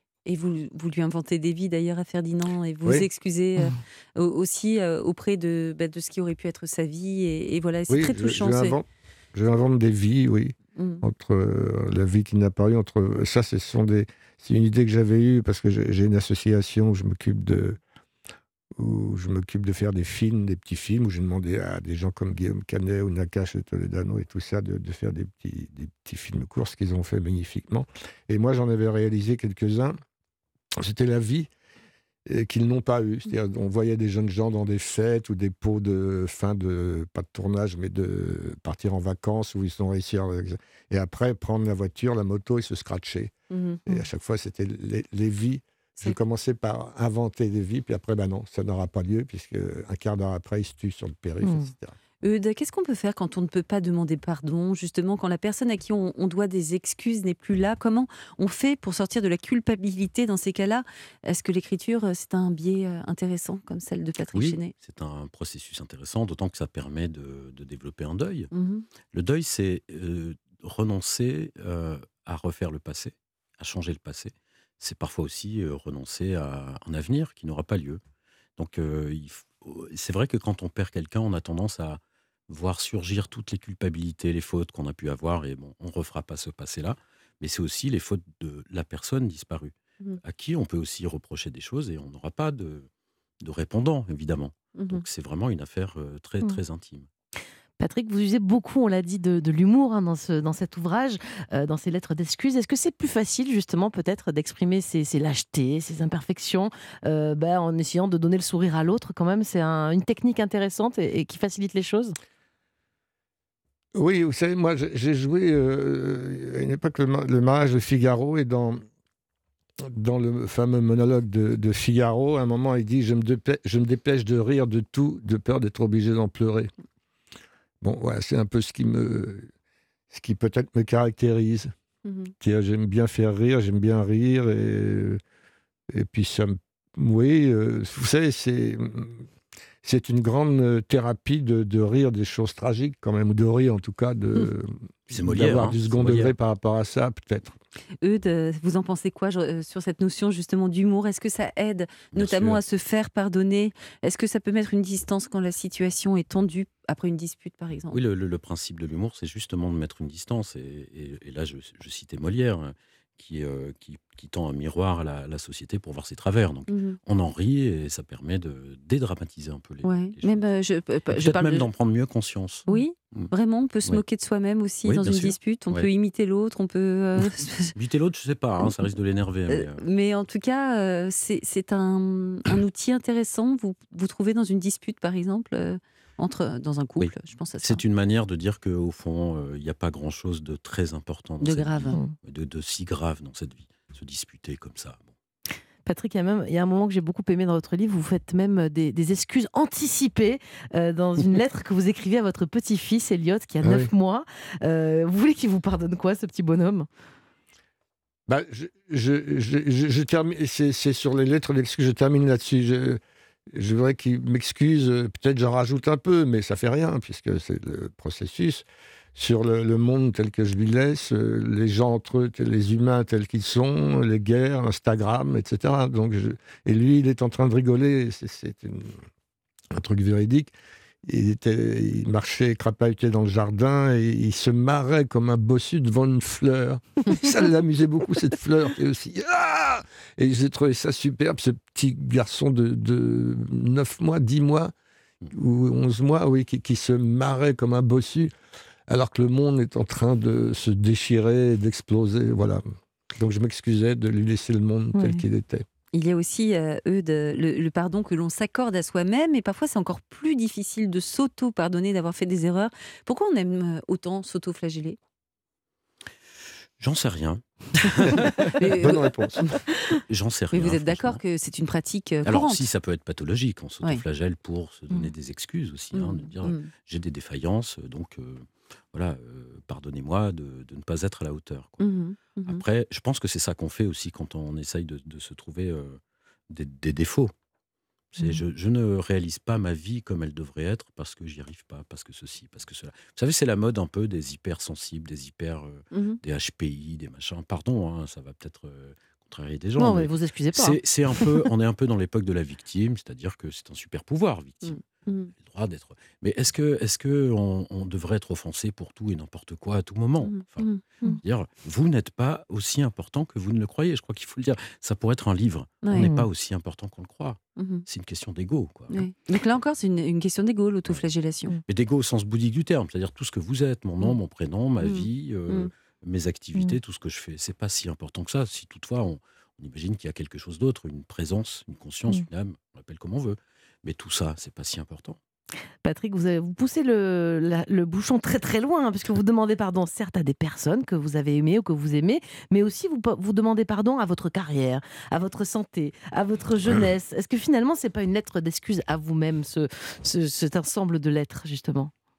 Et vous, vous lui inventez des vies d'ailleurs à Ferdinand et vous Oui. vous excusez euh, au- aussi euh, auprès de, bah, de ce qui aurait pu être sa vie. Et, et voilà, c'est Oui, très touchant. je, invente, je invente des vies, oui. Mm. entre euh, la vie qui n'a pas eu, entre ça, ce sont des, c'est une idée que j'avais eue parce que j'ai une association où je m'occupe de, où je m'occupe de faire des films, des petits films où j'ai demandé à des gens comme Guillaume Canet ou Nakache Toledano et tout ça de, de faire des petits, des petits films courts, ce qu'ils ont fait magnifiquement. Et moi, j'en avais réalisé quelques-uns. C'était la vie euh, qu'ils n'ont pas eu. C'est-à-dire, on voyait des jeunes gens dans des fêtes ou des pots de fin de, pas de tournage, mais de partir en vacances où ils sont réussi à- et après prendre la voiture, la moto et se scratcher. Mhm. Et à chaque fois, c'était les, les vies. J'ai commencé par inventer des vies, puis après, ben non, ça n'aura pas lieu, puisque un quart d'heure après, ils se tuent sur le périph', Mm. etc. Eudes, qu'est-ce qu'on peut faire quand on ne peut pas demander pardon? Justement, quand la personne à qui on, on doit des excuses n'est plus là, comment on fait pour sortir de la culpabilité dans ces cas-là? Est-ce que l'écriture, euh, c'est un biais euh, intéressant comme celle de Patrick Oui, Chenet? c'est un processus intéressant, d'autant que ça permet de, de développer un deuil. Mhm. Le deuil, c'est euh, renoncer euh, à refaire le passé, à changer le passé. C'est parfois aussi euh, renoncer à un avenir qui n'aura pas lieu. Donc, faut- c'est vrai que quand on perd quelqu'un, on a tendance à voir surgir toutes les culpabilités, les fautes qu'on a pu avoir, et bon, on refera pas ce passé-là. Mais c'est aussi les fautes de la personne disparue, Mhm. à qui on peut aussi reprocher des choses, et on n'aura pas de, de répondant, évidemment. Mhm. Donc, c'est vraiment une affaire euh, très, Mhm. très intime. Patrick, vous usez beaucoup, on l'a dit, de, de l'humour hein, dans, ce, dans cet ouvrage, euh, dans ces lettres d'excuses. Est-ce que c'est plus facile, justement, peut-être, d'exprimer ces, ces lâchetés, ces imperfections, euh, ben, en essayant de donner le sourire à l'autre, quand même? C'est un- une technique intéressante et, et qui facilite les choses? Oui, vous savez, moi, j'ai joué euh, à une époque le, le mariage de Figaro et dans, dans le fameux monologue de, de Figaro, à un moment, il dit je me, dépê- je me dépêche de rire de tout, de peur d'être obligé d'en pleurer. Bon, voilà, c'est un peu ce qui me, ce qui peut-être me caractérise. C'est-à-dire, J'aime bien faire rire, j'aime bien rire et, et puis ça me, oui, euh, vous savez, c'est c'est une grande euh, thérapie de, de rire des choses tragiques quand même, ou de rire en tout cas de C'est Molière, d'avoir hein, du second degré par rapport à ça peut-être. Eudes, euh, vous en pensez quoi euh, sur cette notion justement d'humour? Est-ce que ça aide Bien notamment sûr. à se faire pardonner? Est-ce que ça peut mettre une distance quand la situation est tendue après une dispute, par exemple? Oui, le, le- le principe de l'humour, c'est justement de mettre une distance. Et, et- et là, je, je citais Molière, euh, qui, euh, qui, qui tend un miroir à la, société pour voir ses travers. Donc, Mhm. on en rit et ça permet de dédramatiser un peu les, Ouais. les choses. Même, euh, je, parle même de- d'en prendre mieux conscience. Oui, Mm. vraiment, on peut se moquer de soi-même aussi Oui, dans une sûr. dispute. On Ouais. peut imiter l'autre, on peut. euh, Éviter l'autre, je sais pas, hein, ça risque de l'énerver. mais, Euh, euh, mais en tout cas, euh, c'est un, un outil intéressant. Vous, vous trouvez dans une dispute, par exemple, euh, entre, dans un couple, je pense à ça. c'est une manière de dire qu'au fond, euh, il n'y a pas grand-chose de très important dans De cette grave. vie, de, de si grave dans cette vie. Se disputer comme ça. bon. Patrick, il y, a même, il y a un moment que j'ai beaucoup aimé dans votre livre, vous faites même des, des excuses anticipées euh, dans une lettre que vous écrivez à votre petit-fils, Elliot, qui a Ah 9 oui. mois. Euh, vous voulez qu'il vous pardonne quoi, ce petit bonhomme? Bah, je, je, je, je- je termine, c'est c'est sur les lettres d'excuses, je termine là-dessus. Je, voudrais qu'il m'excuse, euh, peut-être j'en rajoute un peu, mais ça fait rien, puisque c'est le processus. Sur le, le monde tel que je lui laisse, euh, les gens entre eux, les humains tels qu'ils sont, les guerres, Instagram, etc. Donc je- et lui, il est en train de rigoler, c'est- c'est une- un truc véridique. Il, était, il marchait crapahuté dans le jardin et il se marrait comme un bossu devant une fleur. ça l'amusait beaucoup, cette fleur. Et, aussi, Ah et j'ai trouvé ça superbe, ce petit garçon de, de 9 mois, 10 mois, ou 11 mois, oui, qui, qui se marrait comme un bossu, alors que le monde est en train de se déchirer, d'exploser. Voilà. Donc je m'excusais de lui laisser le monde tel qu'il était. Il y a aussi, euh, le, le pardon que l'on s'accorde à soi-même, et parfois c'est encore plus difficile de s'auto-pardonner d'avoir fait des erreurs. Pourquoi on aime euh, autant s'auto-flageller? J'en sais rien. Mais, Bonne euh, réponse. J'en sais mais rien. vous êtes d'accord que c'est une pratique euh, Alors, si ça peut être pathologique, on s'autoflagelle pour se donner Mm. des excuses aussi, hein, Mm, de dire mm. j'ai des défaillances, donc euh, voilà, euh, pardonnez-moi de, de ne pas être à la hauteur. quoi. Mhm, mhm. Après, je pense que c'est ça qu'on fait aussi quand on essaye de, de se trouver euh, des, des défauts. C'est Mhm. je, je ne réalise pas ma vie comme elle devrait être parce que j'y arrive pas, parce que ceci, parce que cela. Vous savez, c'est la mode un peu des hypersensibles, des hyper, euh, Mhm. des HPI, des machins. Pardon, hein, ça va peut-être euh, des gens. Non, mais mais vous excusez pas. c'est, c'est un peu, on est un peu dans l'époque de la victime, c'est-à-dire que c'est un super pouvoir, victime. Mm. Le droit d'être. Mais est-ce que, est-ce que on, on devrait être offensé pour tout et n'importe quoi à tout moment? Mm. Enfin, Mm. Mm. dire, vous n'êtes pas aussi important que vous ne le croyez. Je crois qu'il faut le dire. Ça pourrait être un livre. On n'est Mm. pas aussi important qu'on le croit. Mhm. C'est une question d'ego. Quoi. Ouais. Donc là encore, c'est une, une question d'ego, l'autoflagellation. Mais d'ego au sens bouddhique du terme, c'est-à-dire tout ce que vous êtes, mon nom, Mm. mon prénom, ma Mm. vie, euh, Mm. Mes activités, tout ce que je fais. C'est pas si important que ça. Si toutefois on, on imagine qu'il y a quelque chose d'autre, une présence, une conscience, Mm. une âme, on l'appelle comme on veut. Mais tout ça, c'est pas si important. Patrick, vous, avez, vous poussez le, la- le bouchon très très loin, hein, puisque vous demandez pardon certes à des personnes que vous avez aimées ou que vous aimez, mais aussi vous, vous demandez pardon à votre carrière, à votre santé, à votre jeunesse. Est-ce que finalement, c'est pas une lettre d'excuse à vous-même, ce, ce- cet ensemble de lettres, justement?